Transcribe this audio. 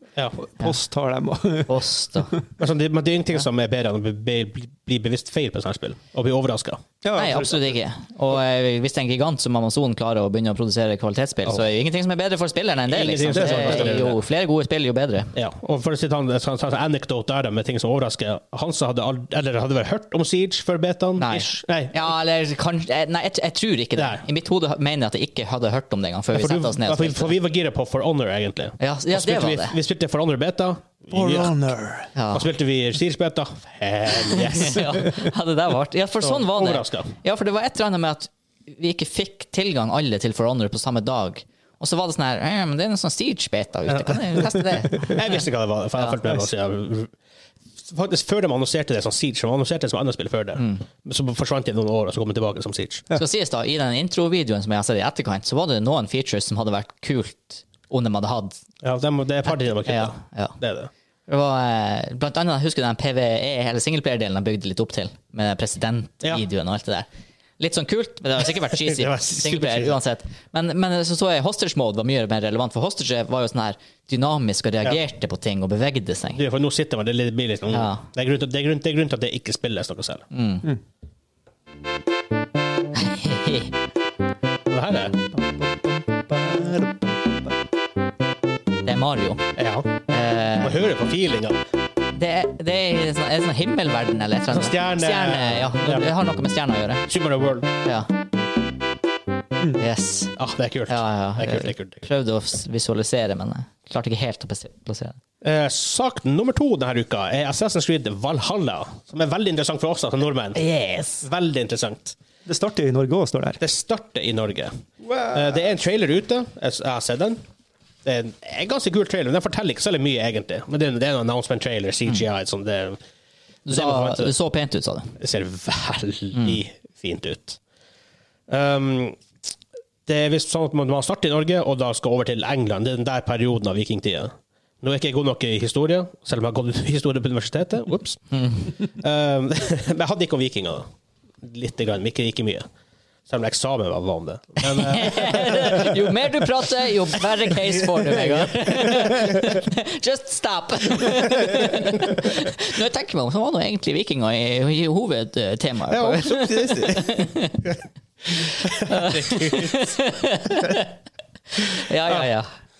Ja. Post har dem. og- post. Og... Men, sånn, det, men det er ingenting som er bedre enn å bli, bli, bli bevisst feil på et sånt spill, og bli overraska. Ja, Nei, absolutt ikke. Og eh, hvis det er en gigant som Amazon klarer å begynne å produsere kvalitetsspill, så er jo ingenting som er bedre for spilleren enn det. Ingenting Liksom. som er bedre for Det er spilleren. jo flere gode spill, jo bedre. Ja, og for å si en sånn, sånn anekdote er det med ting som overrasker. Hansa hadde, ald- eller hadde vel hørt om Siege før betaen? Nei. Ish. Nei. Ja, eller kanskje eh, Nei, jeg, jeg tror ikke det. Nei. I mitt hode mener jeg at jeg ikke hadde hørt om det engang før vi For, satte du, oss ned. og for, for spilte. vi var gira på For Honor, egentlig. Ja, ja, Og det spilte var vi, det. vi spilte For Honor beta. For Ja. honor. Ja. Og spilte vi Siege beta. Hell yes. ja, hadde det vært Ja, for sånn var det. overrasket. Ja, for det var et eller annet med at vi ikke fikk tilgang alle til For Honor på samme dag. Og så var det sånn her «Eh, men Det er en sånn Siege-beta ute, kan jeg teste det? Jeg visste ikke hva det var. For jeg har fulgt med på siden. Faktisk Før de annonserte det som Siege, som annonserte det som annet spill før det, Mm. så forsvant det i noen år, og så kom det tilbake som Siege. Skal sies da, I den introvideoen som jeg har sett i etterkant, så var det noen features som hadde vært kult om de hadde hatt. Ja, de, det er et par ting de har Ja, kuttet. ja. Det er det. Det var, eh, blant annet, jeg husker den PVE, eller singleplayer-delen de bygde litt opp til, med presidentvideoen og alt det der. Litt sånn kult, men det har sikkert vært cheesy. Det var singleplayer supercheesy. uansett. Men, men så så jeg hostage mode var mye mer relevant, for hostage var jo sånn her dynamisk og reagerte på ting og bevegde seg. Du, for nå sitter man det litt- blir litt sånn- Ja. Mm. det, er grunn til, det, er grunn, det er grunn til at det ikke spilles noe selv. det Det her er er Mario. Ja. Eh, Man hører på feelinga. det, er, det er en sånn, en sånn himmelverden eller et eller annet. Sånn stjerne- stjerne ja. Ja. Det har noe med stjerner å gjøre. Super Mario World. Ja. Yes. Ah, det er kult. Ja, ja. Det er kult, det er kult. Det er kult. Prøvde å s- visualisere, men jeg klarte ikke helt å plassi- plassere det. Eh, sak nummer to denne uka er Assassin's Creed Valhalla, som er veldig interessant for oss altså nordmenn. Yes! Veldig interessant. Det starter i Norge òg, står det her. Det starter i Norge. Eh, det er en trailer ute. Jeg s- jeg har sett den. Det er en, en ganske kul trailer. men Den forteller ikke så veldig mye, egentlig. Men det er, det er en announcement-trailer, CGI, sånn det, Du det sa, man forventer. du så pent ut, sa du. Det ser veldig fint ut. Um, det er visst sånn at man man starter i Norge og da skal over til England. Det er den der perioden av vikingtida. Nå er ikke jeg god nok i historie, selv om jeg har gått i historie på universitetet. Ups. Um, men jeg hadde ikke om vikinger. Litt, grann, men ikke, ikke mye. Selv om eksamen var var om det. Men, eh, jo mer du prater, jo verre case får du, Vegard. Just stop! Når jeg tenker meg om, så var nå egentlig vikinger i, i hovedtemaet. jeg var også optimistisk. Ja, ja, ja.